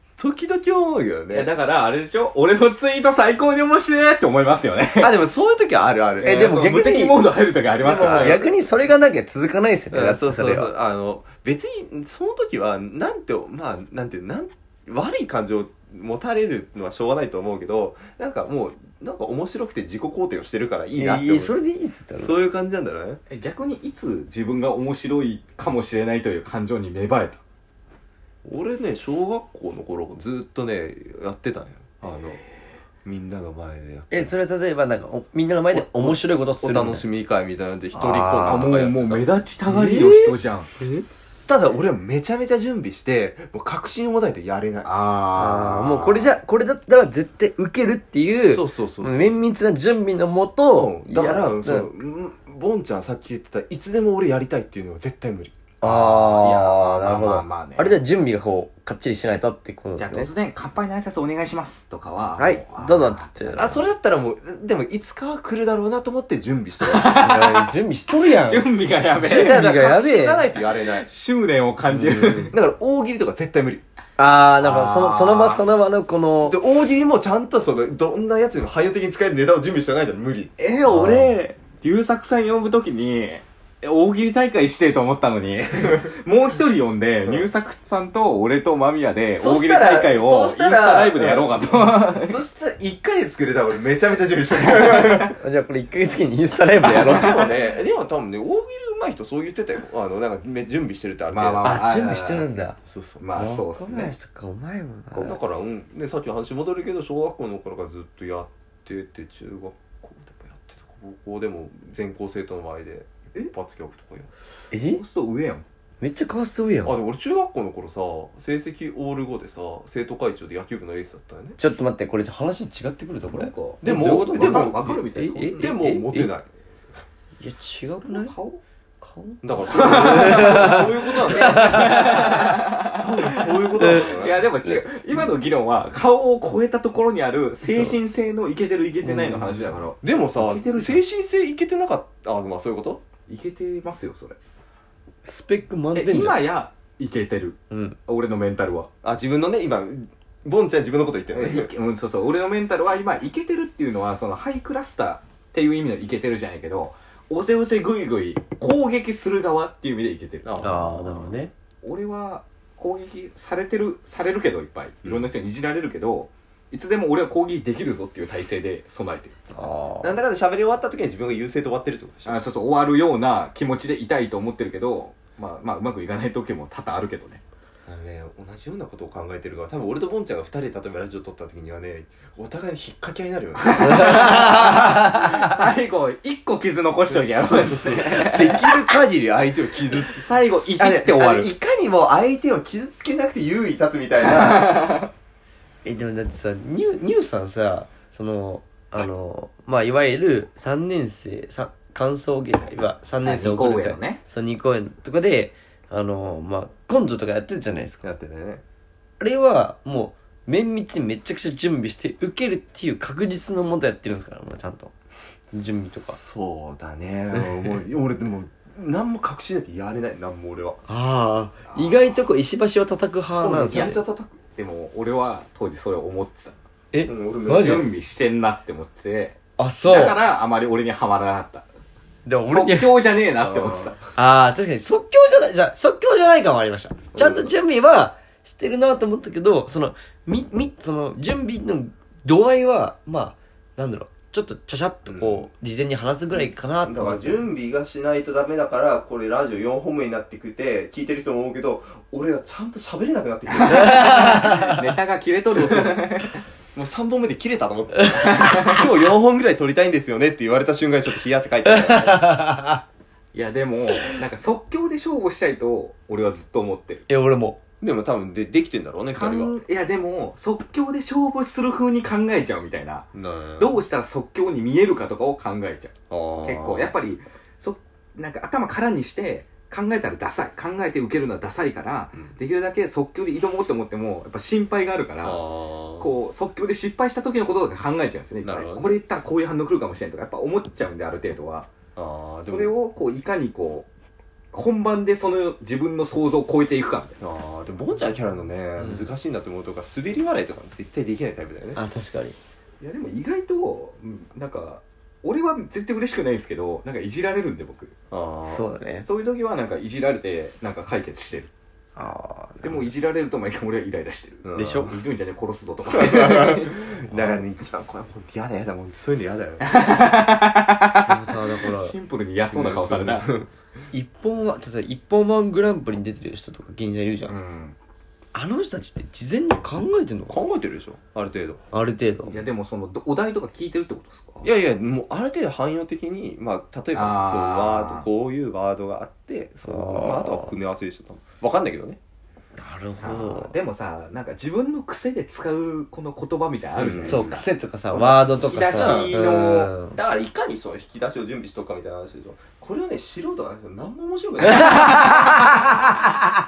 時々思うよーいや、ねだから、あれでしょ俺のツイート最高に面白いって思いますよね。あでもそういう時はあるあ るえでもそう逆に無敵モード入る時ありますよでね。も逆にそれがなきゃ続かないですよね。うだんってそうそうれそはう。あの、別に、その時は、なんて、まあ、なんて、なん、悪い感情を持たれるのはしょうがないと思うけど、なんかもう、なんか面白くて自己肯定をしてるからいいなって思う。やそれでいいっすよ。そういう感じなんだろうね。え逆に、いつ自分が面白いかもしれないという感情に芽生えた俺ね、小学校の頃、ずっとね、やってたのよ。あの、みんなの前でやって。え、それは例えばなんか、おみんなの前で面白いことすおるの楽しみ会みたいなんで、一人コーナあーとかやってた。もう、もう目立ちたがりの人じゃん。ただ俺はめちゃめちゃ準備して、もう確信を持たないとやれない。ああああ、もうこれじゃ、これだったら絶対受けるっていう、そうそうそうそう。綿密な準備のもと、だからやそう、うんボンちゃんさっき言ってたいつでも俺やりたいっていうのは絶対無理いやああ、まなあるほど。まああまあねれで準備がこう、かっちりしないとってことじゃあで突すね。然乾杯の挨拶お願いしますとかは。はいも、どうぞっつって。あそれだったらもうでもいつかは来るだろうなと思って準備してるあ準備しとるやあん。ー準備がやべ 準え。備がやべえ確信がないとやれない執念を感じる。だから大喜利とか絶対無理ああ、なるほど。その、あーその場その場のこので、大喜利もちゃんとそのどんなやつにも汎用的に使えるネタを準備してないと無理え、俺、龍作さん呼ぶときに、え大喜利大会してえと思ったのに、もう一人呼んで、龍作さんと俺と間宮でそ大喜し利たら大会をイそンしスたタらライブでやろうかと。そしたら1回で作れたら俺めちゃめちゃ準備してるじゃあこれ1ヶ月間にインスタライブで やろう。でもねでも多分ね大喜利上手い人そう言ってたよあのなんかめ準備してるってある程度まあまああ、準備してるんだ。そうそうまあそうっす若いね。人か、うまいもんな。だからうんねさっきの話戻るけど小学校の頃からずっとやってて中学校でもやってた高校でも全校生徒の前でえ一発逆とかよえそうすると上やんめっちゃかわいそうやあでん。も俺中学校の頃さ成績オール5でさ生徒会長で野球部のエースだったよねちょっと待って、これ話違ってくるぞ、これ。なんかでもどういうことでもわかるわかるみたいなええでもモテないいや、違うくない顔顔だからそういうことなんだよ多分そういうことなんだよねいやでも違う今の議論は顔を超えたところにある精神性のいけてるいけてないの話だからでもさいけ精てるじゃん神性いけてなかったあまあそういうこといけてますよそれスペック満え点じゃん。今やいけてるうん。俺のメンタルはあ自分のね今ボンちゃん自分のこと言ってえいるけうん、そうそう俺のメンタルは今イケてるっていうのはそのハイクラスターっていう意味のイケてるじゃないけどおせおせぐいぐい攻撃する側っていう意味でイケてるああ、なるほどね。俺は攻撃されてるされるけどいっぱいいろんな人にいじられるけど、いつでも俺は攻撃できるぞっていう体制で備えてるあなんだかんだ喋り終わった時に自分が優勢で終わってるってことでしょあそうそう終わるような気持ちでいたいと思ってるけどまあまあうまくいかない時も多々あるけどねあのね同じようなことを考えてるから多分俺とボンちゃんが2人で例えばラジオ撮った時にはねお互いに引っ掛け合いになるよね 最後一個傷残しときゃそうそうそうできる限り相手を傷つ最後いじあれって終わあれいるかにも相手を傷つけなくて優位立つみたいなえ、でもだってさ、ニュー、ニューさんさ、その、あの、まあ、いわゆる3年生、さ、歓送迎会は3年生はい二公演送る会のねそう、2公演とかで、あの、まあ、コントとかやってるじゃないですか。やってたよねあれは、もう、綿密にめちゃくちゃ準備して、受けるっていう確実のもとやってるんですから、もうちゃんと。準備とか。そうだねもう俺でも何も隠しないとやれない何も俺はああ、意外とこう、石橋を叩く派なんめですちゃよめねち。ゃ叩くでも俺は当時それを思ってたえうん俺マもジ準備してんなって思っててあ、そう。だからあまり俺にはまらなかっでもた俺に即興じゃねえなって思って たああ、確かに即興じゃない、じゃあ即興じゃない感はありました。ちゃんと準備はしてるなと思ったけど、その、み、み、その、準備の度合いは、まあ、なんだろう、ちょっとちゃちゃっとこう、事前に話すぐらいかだなとか思らって。準備がしないとダメだからこれラジオ4本目になってくて聞いてる人も思うけど俺はちゃんと喋れなくなってきてネタが切れとるもう3本目で切れたと思って 今日4本ぐらい撮りたいんですよねって言われた瞬間にちょっと冷や汗かいてたいやでもなんか即興で勝負したいと俺はずっと思ってるえ、俺も。 でも多分でできてんだろうねかんいやでも即興で勝負する風に考えちゃうみたいなどうしたら即興に見えるかとかを考えちゃう結構やっぱりそなんか頭空にして考えたらダサい考えて受けるのはダサいから、うんできるだけ即興で挑もうって思ってもやっぱ心配があるからここう即興で失敗した時のこととか考えちゃうんですよねいっぱいなるほどねこれ言ったらこういう反応来るかもしれないとかやっぱ思っちゃうんである程度はうあーでそもれをこういかにこう本番でその自分の想像を超えていくかみたいあーでもボンちゃんキャラのね、うん難しいんだと思うとか滑り笑いとか絶対できないタイプだよねあ、確かに。ないやでも意外とうんなんか俺は絶対嬉しくないんですけどなんかいじられるんで僕あそうだね。そういう時はなんかいじられてなんか解決してるああでもいじられると毎回俺はイライラしてるでしょいじるんじゃねえ殺すぞと かだからね一番これ本当やだやだもうそういうのやだ よでもさ、だから、シンプルに嫌そうな顔された一本は、例えば一本ワングランプリに出てる人とか芸人さんいるじゃん。んあの人たちって事前に考えてんのか考えてるでしょある程度ある程度い。やでもそのどお題とか聞いてるってことですかいやいやもうある程度汎用的にまあ例えばあーそうワードこういうワードがあってそうあーまあ、あとは組み合わせでしょ多分わかんないけどねなるあほーど。でもさなんか自分の癖で使うこの言葉みたいなのあるじゃないですそか、う、癖とかさ、ワードとかさ。引き出しのうんだからいかにその引き出しを準備しとくかみたいな話でしょこれをね素人が何も面白くない